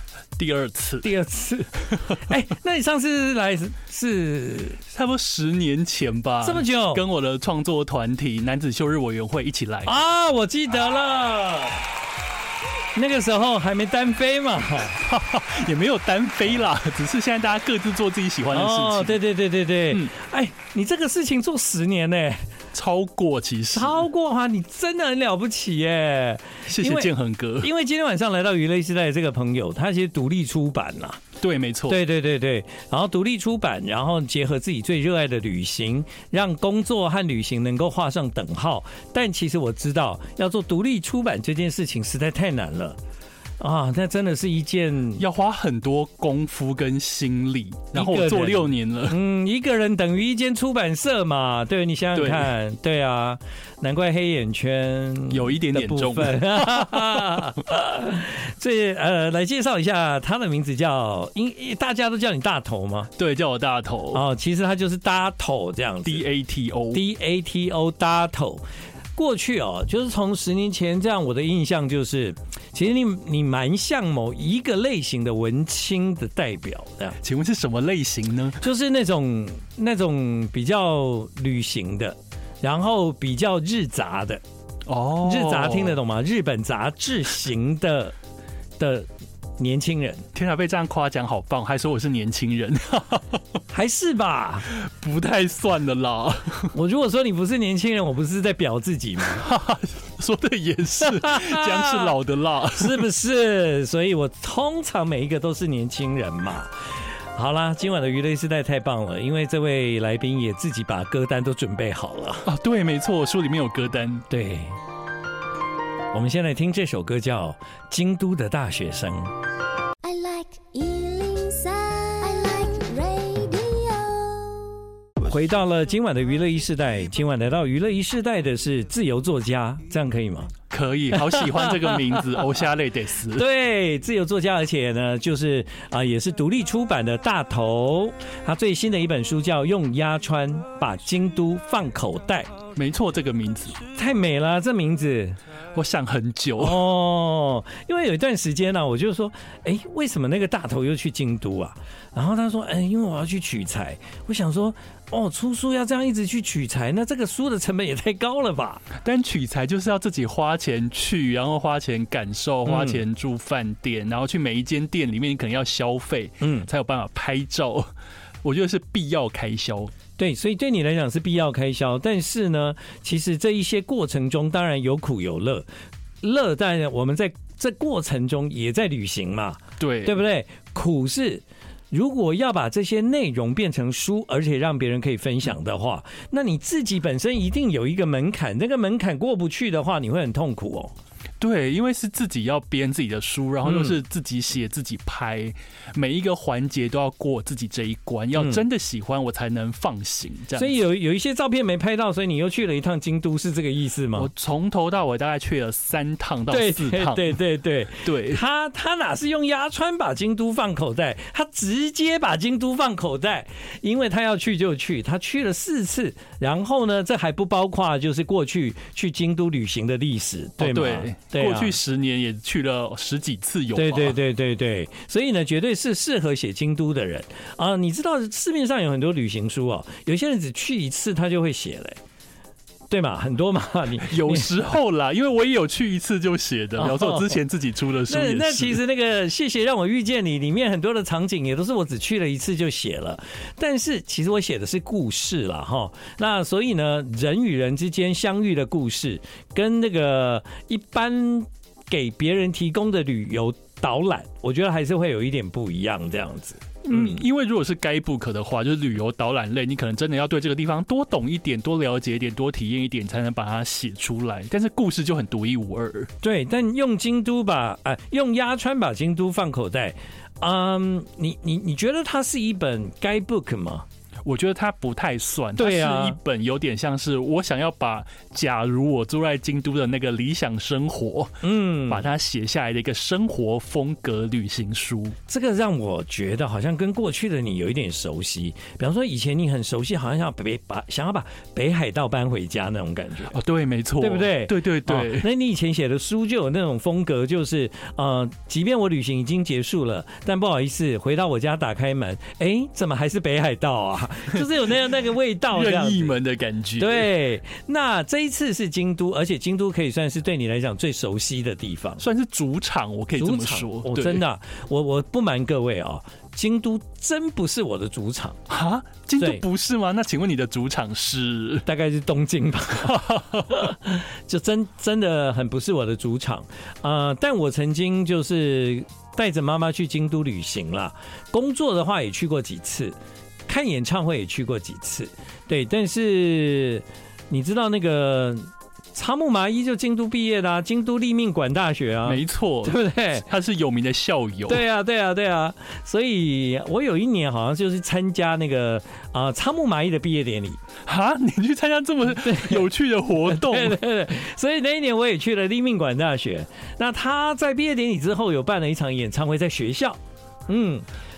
第二次，第二 次。哎，那你上次来是是差不多十年前吧，这么久啊跟我的创作团体男子休日委员会一起来。啊，我记得了。那个时候还没单飞嘛，也没有单飞啦， 只是现在大家各自做自己喜欢的事情。哦，对对对对对，嗯哎，你这个事情做十年 呢、超过其实，超过啊，你真的很了不起耶！谢因谢为建恒哥。因为今天晚上来到娱乐时代的这个朋友，他其实独立出版啊啦，对，没错，对对对对，然后独立出版，然后结合自己最热爱的旅行，让工作和旅行能够画上等号。但其实我知道，要做独立出版这件事情实在太难了啊！那真的是一件要花很多功夫跟心力。然后一个我人做六年了，嗯，一个人等于一间出版社嘛，对你想想看，对啊，难怪黑眼圈有一点的点部重。分。 这呃，来介绍一下，他的名字叫，因大家都叫你大头嘛， 对，叫我大头、哦，其实他就是大头这样子 d A T O。 D A T O 大头。过去哦，就是从十年前这样，我的印象就是，其实你你蛮像某一个类型的文青的代表这样。请问是什么类型呢？就是那种那种比较旅行的，然后比较日杂的，哦，日杂听得。懂吗？日本杂志型的的年轻人，天啊，被这样夸奖好棒，还说我是年轻人， 还是吧？不太算的啦。 我如果说你不是年轻人，我不是在表自己吗？说的也是， 姜是老的辣。是不是？所以我通常每一个都是年轻人嘛。好啦，今晚的娱乐时代太棒了，因为这位来宾也自己把歌单都准备好了。啊，对，没错，书里面有歌单。对，我们先来听这首歌叫《京都的大学生》。 I like Ealing Sound. I like radio. 回到了今晚的娱乐一世代，今晚来到娱乐一世代的是自由作家，这样可以吗？可以，好喜欢这个名 字，欧夏类得斯。对，自由作家，而且呢，就是啊、也是独立出版的大头，他最新的一本书叫《用鸭川把京都放口袋没错，这个名字，》，太美了，这名字我想很久。哦。因为有一段时间呢、我就说，哎，为什么那个大头又去京都啊？然后他说，哎，因为我要去取材。我想说，哦，出书要这样一直去取材，那这个书的成本也太高了吧？但取材就是要自己花钱去，然后花钱感嗯受，花钱住饭店，然后去每一间店里面，你可能要消费，嗯。才有办法拍照。 我觉得是必要开销。对，所以对你来讲是必要开销，但是呢，其实这一些过程中当然有苦有乐，乐当然我们在这过程中也在旅行嘛，对，对不对？苦是如果要把这些内容变成书，而且让别人可以分享的话，嗯那你自己本身一定有一个门槛，那个门槛过不去的话，你会很痛苦哦。对，因为是自己要编自己的书，然后嗯又是自己写、自己拍，每一个环节都要过自己这一关，要嗯真的喜欢我才能放行。这样子，所以有有一些照片没拍到，所以你又去了一趟京都，是这个意思吗我？从头到尾大概去了三趟到对四对趟，对对对。对他他哪是用压穿把京都放口袋，他直接把京都放口袋，因为他要去就去，他去了四次，然后呢，这还不包括就是过去去京都旅行的历史，对哦吗？对啊过去啊十年也去了十几次有吧，对对对对对，所以呢，绝对是适合写京都的人啊！你知道市面上有很多旅行书哦，有些人只去一次他就会写嘞，对嘛？很多嘛，你有时候啦，因为我也有去一次就写 的，比方说我之前自己出的书也那 是。那其实那个谢谢让我遇见你，里面很多的场景也都是我只去了一次就写了，但是其实我写的是故事啦，哈。那所以呢，人与人之间相遇的故事，跟那个一般给别人提供的旅游导览，我觉得还是会有一点不一样这样子。嗯，因为如果是该 book 的话，就是旅游导览类，你可能真的要对这个地方多懂一点、多了解一点、多体验一点，才能把它写出来。但是故事就很独一无二。对，但用京都把哎、用鸭川把京都放口袋，嗯，你你你觉得它是一本该 book 吗？我觉得它不太算，它对是啊一本有点像是我想要把假如我住在京都的那个理想生活，嗯，把它写下来的一个生活风格旅行书。这个让我觉得好像跟过去的你有一点熟悉。比方说以前你很熟悉，好像要北把想要把北海道搬回家那种感觉。哦，对，没错，对不对对对对哦，那你以前写的书就有那种风格，就是呃，即便我旅行已经结束了，但不好意思，回到我家打开门，哎，怎么还是北海道 啊？就是有那样那个味道，这样任子意。门的感觉。，哦对，那这一次是京都，而且京都可以算是对你来讲最熟悉的地方。算是主场，我可以这主么场，说。我、对真的啊、我我不瞒各位哦，京都真不是我的主场，啊，京都对不是吗？那请问你的主场是？大概是东京吧， 就真真的很不是我的主场啊、呃但我曾经就是带着妈妈去京都旅行啦，工作的话也去过几次，看演唱会也去过几次，对。但是你知道那个仓木麻衣就京都毕业的、啊，京都立命馆大学啊，没错对，不对？他是有名的校友。对啊，对啊，对啊，所以我有一年好像就是参加那个啊仓、木麻衣的毕业典礼，啊，你去参加这么有趣的活 动，对对对，所以那一年我也去了立命馆大学。那他在毕业典礼之后有办了一场演唱会，在学校。嗯，